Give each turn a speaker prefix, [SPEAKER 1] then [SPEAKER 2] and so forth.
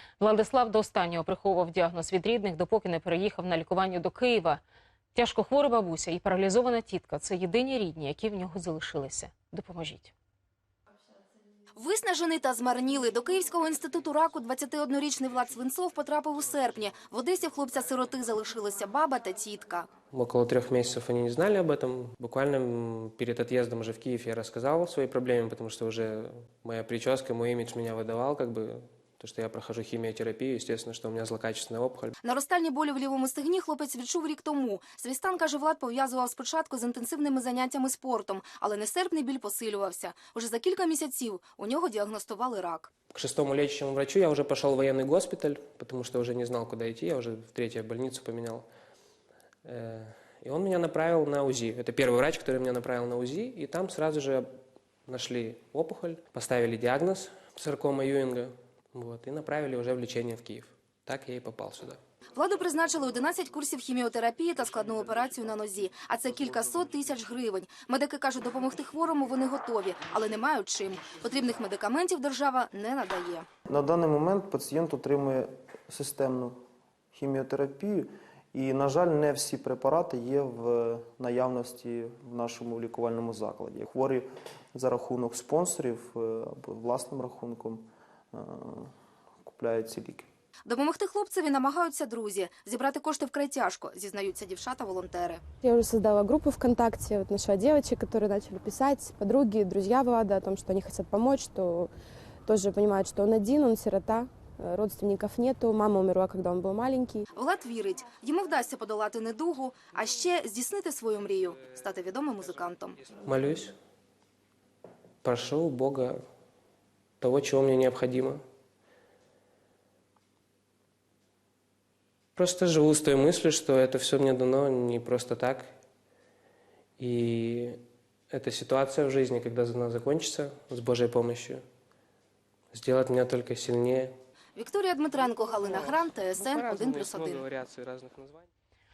[SPEAKER 1] Владислав до останнього приховував діагноз від рідних, допоки не переїхав на лікування до Києва. Тяжко хвора бабуся і паралізована тітка – це єдині рідні, які в нього залишилися. Допоможіть.
[SPEAKER 2] Виснажений та змарнілий до Київського інституту раку 21-річний Влад Свинцов потрапив у серпні. В Одесі хлопця-сироти залишилися баба та тітка.
[SPEAKER 3] Около трьох місяців они не знали об этом. Буквально перед отъездом уже в Київ я розказав свої проблеми, тому що вже моя прическа, мой имидж меня выдавал, как бы то, що я прохожу хіміотерапію, звісно, що у мене злокачественна опухоль.
[SPEAKER 2] Наростальні болі в лівому стегні хлопець відчув рік тому. Свій стан, каже Влад, пов'язував спочатку з інтенсивними заняттями спортом, але несерпний біль посилювався. Уже за кілька місяців у нього діагностували рак.
[SPEAKER 3] К шестому лечащему врачу я вже пішов в воєнний госпіталь, тому що вже не знав, куди йти. Я вже в третю больницю поміняв. Э, и он меня направил на УЗІ. Це перший врач, який мене направив на УЗІ, і там одразу же нашли опухоль, поставили діагноз циркома Юинга вот, и направили уже в лечение в Киев. Так я и попал сюда.
[SPEAKER 2] Владу призначили 11 курсів хіміотерапії та складну операцію на нозі. А це кілька сот тисяч гривень. Медики кажуть, допомогти хворому вони готові, але не мають чим. Потрібних медикаментів держава не надає.
[SPEAKER 4] На даний момент пацієнт отримує системну хіміотерапію, і, на жаль, не всі препарати є в наявності в нашому лікувальному закладі. Хворі за рахунок спонсорів е, або власним рахунком Е, купляють ці ліки.
[SPEAKER 2] Допомогти хлопцеві намагаються друзі зібрати кошти вкрай тяжко, зізнаються дівчата-волонтери.
[SPEAKER 5] Я вже створила групу ВКонтакте. От нашла девочек, які почали писати, подруги, друзі влади, о том, що вони хочуть допомогти, що теж розуміють, що він один, він сирота. Э, Родственників нету, мама умерла, коли він був маленький.
[SPEAKER 2] Влад вірить, йому вдасться подолати недугу, а ще здійснити свою мрію, стати відомим музикантом.
[SPEAKER 3] Малюсь, прошу Бога того, чего мне необходимо. Просто живу с той мыслью, что это все мне дано не просто так. И эта ситуация в жизни, когда она закончится, с Божьей помощью, сделает меня только сильнее.
[SPEAKER 2] Вікторія Дмитренко, Галина Гран, ТСН 1+,1.